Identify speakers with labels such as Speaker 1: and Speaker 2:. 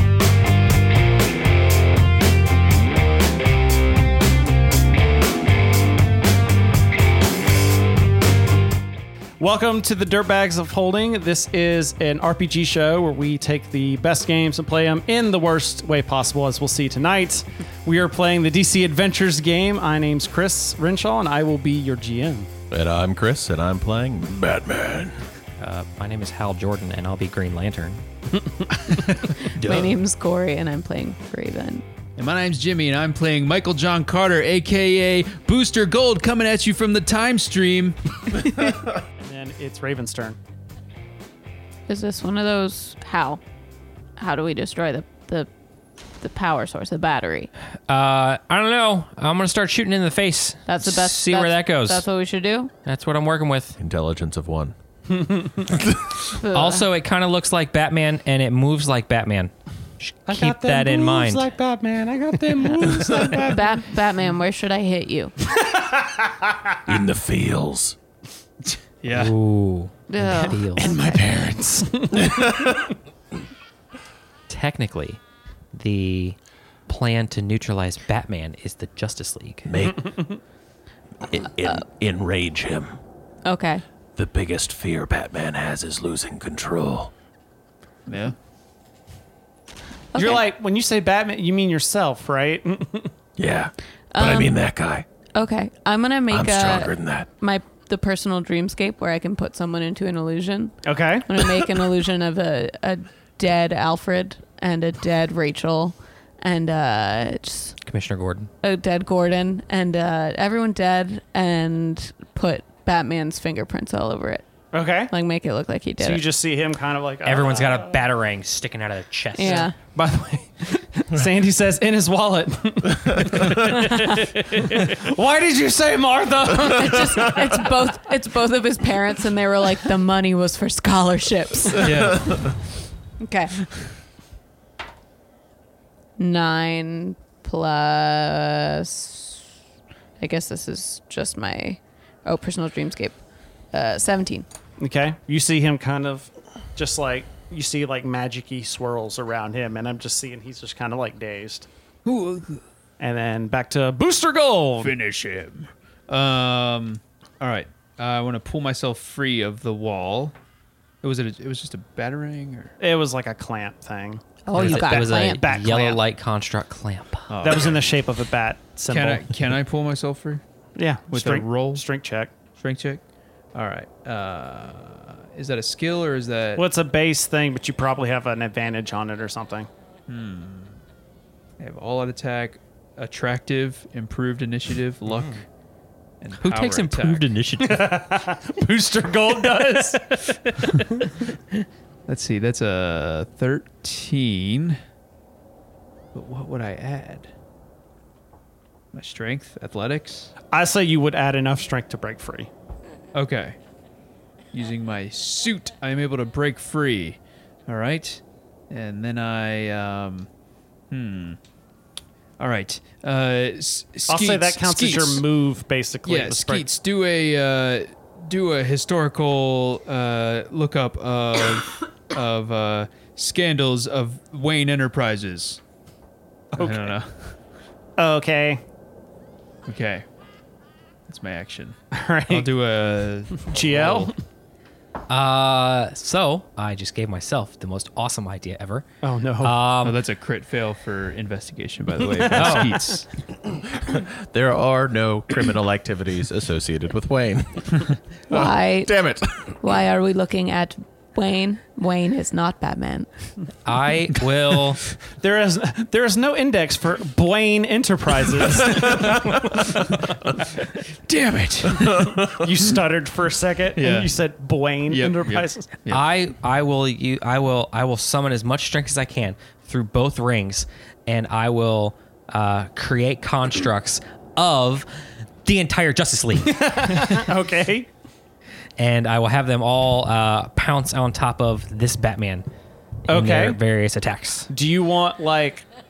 Speaker 1: Welcome to the Dirtbags of Holding. This is an RPG show where we take the best games and play them in the worst way possible, as we'll see tonight. We are playing the DC Adventures game. My name's Chris Renshaw, and I will be your GM.
Speaker 2: And I'm Chris, and I'm playing Batman.
Speaker 3: Uh, my name is Hal Jordan, and I'll be Green Lantern.
Speaker 4: My name's Corey, and I'm playing Raven.
Speaker 5: And my name's Jimmy, and I'm playing Michael John Carter, aka Booster Gold, coming at you from the time stream.
Speaker 1: And it's Raven's turn.
Speaker 4: Is this one of those how? How do we destroy the the the power source, the battery?
Speaker 3: Uh, I don't know. I'm gonna start shooting in the face.
Speaker 4: That's the best.
Speaker 3: See where
Speaker 4: that's-
Speaker 3: that goes.
Speaker 4: That's what we should do.
Speaker 3: That's what I'm working with.
Speaker 2: Intelligence of one.
Speaker 4: Ugh.
Speaker 3: Also, it kind of looks like Batman, and it moves like Batman. Sh- Keep that in mind.
Speaker 1: Batman. I got them moves like Batman.
Speaker 4: Bat- Batman, where should I hit you?
Speaker 2: In the fields.
Speaker 1: Yeah.
Speaker 3: Ooh,
Speaker 4: Ugh.
Speaker 2: My parents.
Speaker 3: technically, the plan to neutralize Batman is the Justice League.
Speaker 2: Make en- en- enrage him.
Speaker 4: Okay.
Speaker 2: The biggest fear Batman has is losing control.
Speaker 5: Yeah.
Speaker 4: Okay.
Speaker 1: You're like, when you say Batman, you mean yourself, right?
Speaker 2: Yeah. But I mean that guy.
Speaker 4: Okay. I'm gonna make
Speaker 2: I'm
Speaker 4: a
Speaker 2: stronger than that.
Speaker 4: my the personal dreamscape where I can put someone into an illusion.
Speaker 1: okay.
Speaker 4: I'm gonna make an illusion of a, a dead Alfred and a dead Rachel and uh just
Speaker 3: Commissioner Gordon.
Speaker 4: a dead Gordon and uh, everyone dead and put Batman's fingerprints all over it.
Speaker 1: Okay.
Speaker 4: Like make it look like he did.
Speaker 1: so you
Speaker 4: it.
Speaker 1: just see him kind of like. uh,
Speaker 3: Everyone's got a batarang sticking out of their chest.
Speaker 4: yeah.
Speaker 1: By the way, Sandy says in his wallet. Why did you say Martha?
Speaker 4: It's just it's both it's both of his parents and they were like the money was for scholarships.
Speaker 3: Yeah.
Speaker 4: Okay. Nine plus I guess this is just my oh personal dreamscape. Uh seventeen.
Speaker 1: okay. You see him kind of just like you see like magicy swirls around him, and I'm just seeing he's just kind of like dazed. And then back to Booster Gold.
Speaker 5: Finish him. Um. All right. I want to pull myself free of the wall. It was it. It was just a battering, or
Speaker 1: It was like a clamp thing
Speaker 4: Oh you got
Speaker 3: It was a
Speaker 4: clamp.
Speaker 1: Back
Speaker 3: yellow
Speaker 1: clamp. Oh,
Speaker 3: light construct clamp.
Speaker 1: that was in the shape of a bat symbol.
Speaker 5: can I can I pull myself free?
Speaker 1: yeah,
Speaker 5: With a roll?
Speaker 1: strength check.
Speaker 5: Strength check. All right. Uh, is that a skill or is that?
Speaker 1: Well, it's a base thing, but you probably have an advantage on it or something.
Speaker 5: I have all out attack, attractive, improved initiative, luck. And
Speaker 3: Hmm. Who
Speaker 5: power
Speaker 3: takes
Speaker 5: attack.
Speaker 3: improved initiative?
Speaker 1: Booster Gold does.
Speaker 5: Let's see, that's a 13. But what would I add? My strength, athletics?
Speaker 1: I say you would add enough strength to break free.
Speaker 5: Okay. Using my suit, I'm able to break free. All right. And then I, um, hmm. All right. Uh, s-
Speaker 1: I'll say
Speaker 5: Skeets-
Speaker 1: that counts as
Speaker 5: Skeets.
Speaker 1: your move, basically.
Speaker 5: Yeah,
Speaker 1: the spray-
Speaker 5: Skeets, do a uh, do a historical uh, lookup of of uh, scandals of Wayne Enterprises. I don't know.
Speaker 1: Okay.
Speaker 5: Okay, that's my action.
Speaker 1: All right.
Speaker 5: I'll do a oh,
Speaker 1: GL.
Speaker 3: uh, so I just gave myself the most awesome idea ever. Um,
Speaker 1: Oh no.
Speaker 5: oh, that's a crit fail for investigation, by the way. for
Speaker 1: Oh.
Speaker 5: Skeets.
Speaker 2: There are no criminal activities associated with Wayne.
Speaker 3: oh,
Speaker 4: Why
Speaker 2: Damn it.
Speaker 4: why are we looking at Wayne? Wayne is not Batman.
Speaker 3: I will.
Speaker 1: there is there is no index for Blaine Enterprises.
Speaker 5: Damn it!
Speaker 1: you stuttered for a second
Speaker 5: Yeah.
Speaker 1: and you said Blaine
Speaker 5: Yep, yep.
Speaker 1: Enterprises.
Speaker 5: Yeah.
Speaker 3: I I will you I will I will summon as much strength as I can through both rings, and I will uh, create constructs of the entire Justice League,
Speaker 1: Okay.
Speaker 3: and I will have them all uh, pounce on top of this Batman. in
Speaker 1: Okay.
Speaker 3: their various attacks.
Speaker 1: Do you want like